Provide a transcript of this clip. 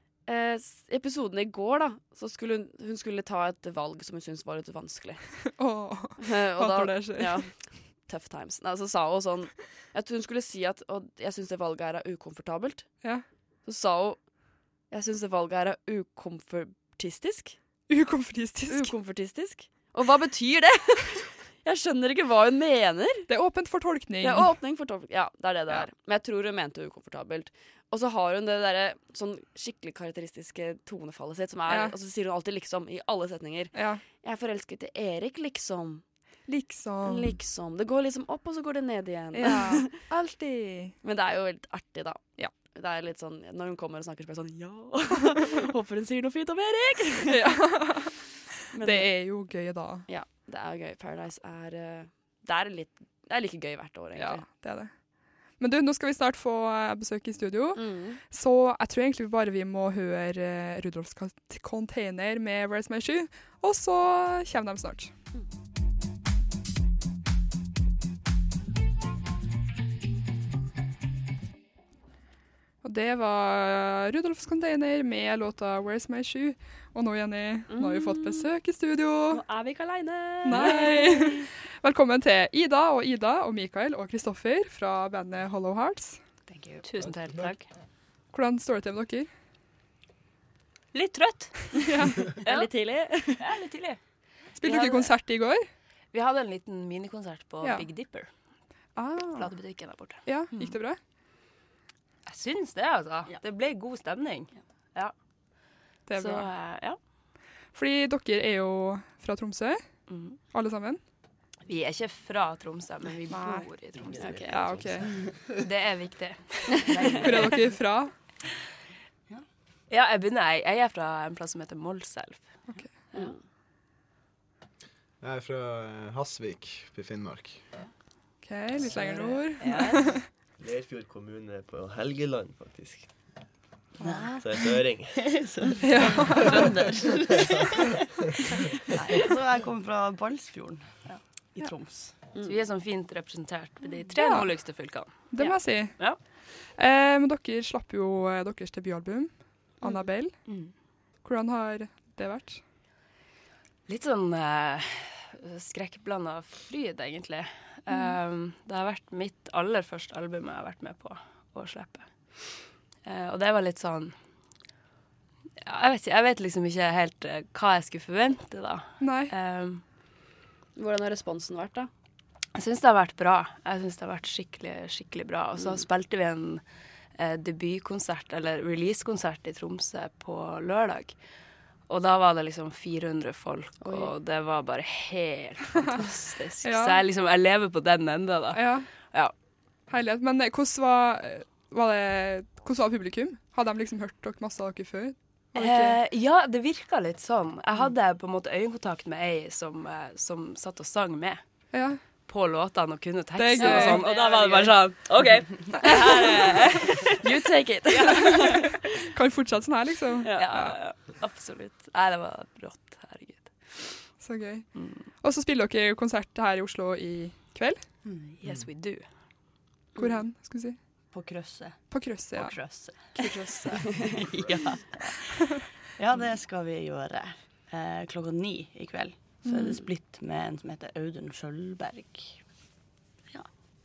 Eh, episoden i går, da, så skulle hun, hun skulle ta et valg som hun syntes var litt vanskelig. Åh, Eh, og da, det skjer. ja, tough times. Nei, så sa hun sånn At hun skulle si at Og jeg syns det valget her er ukomfortabelt. Ja. Så sa hun Jeg syns det valget her er ukomfortistisk. Ukomfortistisk. Ukomfortistisk. Og hva betyr det? Jeg skjønner ikke hva hun mener. Det er åpent for tolkning. Det er åpning for tolkning. Ja, det er det det Ja. er. Men jeg tror hun mente ukomfortabelt. Og så har hun det derre sånn skikkelig karakteristiske tonefallet sitt, som er Ja. Og så sier hun alltid 'liksom' i alle setninger. Ja. 'Jeg er forelsket i Erik, liksom'. Liksom. Liksom. Det går liksom opp, og så går det ned igjen. Ja. Alltid. Men det er jo veldig artig, da. Ja. Det er litt sånn Når hun kommer og snakker, så blir jeg sånn Ja! Håper hun sier noe fint om Erik! Ja. Men Det er jo gøy, da. ja, det er gøy. Paradise er eh, Det er, litt, det er like gøy hvert år, egentlig. Ja, det er det. Men du, nå skal vi snart få eh, besøk i studio, Mm. så jeg tror egentlig bare vi må høre eh, Rudolfs Container med Where's My Shoe, og så kommer de snart. Og det var Rudolfs Container med låta Where's My Shoe. Og nå, Jenny, nå har vi fått besøk i studio. Nå er vi ikke aleine! Nei! Velkommen til Ida og Ida og Mikael og Kristoffer fra bandet Hollow Hearts. Tusen takk. takk. Hvordan står det til med dere? Litt trøtt. Ja. Ja. Litt tidlig. Ja, litt tidlig. Spilte dere konsert i går? Vi hadde en liten minikonsert på Ja. Big Dipper. Ah, Platebutikken der borte. ja, gikk det bra? Jeg syns det, altså. Ja. Det ble god stemning. Det er Så bra. eh, ja. Fordi dere er jo fra Tromsø, mm. alle sammen. Vi er ikke fra Tromsø, men vi Nei. bor i Tromsø. Okay, Ja, OK. Det er viktig. Hvor er dere fra? Ja, jeg begynner. Jeg, er fra en plass som heter Målselv. Mm. Jeg er fra eh, Hasvik i Finnmark. OK, litt lenger nord. Ja. Leirfjord kommune på Helgeland, faktisk. Så jeg er søring. Ja. Nei, så jeg kommer fra Balsfjorden i Ja. Troms. Så vi er sånn fint representert med de tre Ja. nordligste fylkene. Det må jeg si. Ja. Eh, men dere slapp jo eh, deres debutalbum, Annabelle. Mm. Hvordan har det vært? Litt sånn eh, skrekkblanda fryd, egentlig. Um, det har vært mitt aller første album jeg har vært med på å slippe. Uh, og det var litt sånn ja, jeg, vet jeg vet liksom ikke helt uh, hva jeg skulle forvente, da. Nei. Um, Hvordan har responsen vært, da? jeg syns det har vært bra. Jeg synes det har vært skikkelig, skikkelig bra. Og Mm. så spilte vi en eh, debutkonsert, eller releasekonsert, i Tromsø på lørdag. Og da var det liksom 400 folk, Oi. og det var bare helt fantastisk. Ja. Så jeg liksom, jeg lever på den enda, da. Ja. Ja. Herlighet. Men eh, hvordan var, var det, hvordan var publikum? Hadde de liksom hørt dere masse av dere før? Eh, ja, det virka litt sånn. Jeg hadde på en måte øyekontakt med ei som, eh, som satt og sang med ja. på låtene og kunne teksten og sånn. Og da var det bare sånn OK. You take it! Kan fortsette sånn her, liksom. Ja, ja, ja, absolutt. Nei, det var rått. Herregud. Så gøy. Mm. Og så spiller dere konsert her i Oslo i kveld. Yes, we do. Hvor hen, skal vi si? På krøsset. På krysset, På ja. krøsset. ja. ja, det skal vi gjøre. Eh, klokka ni i kveld så er det splitt med en som heter Audun Skjølberg. Ja.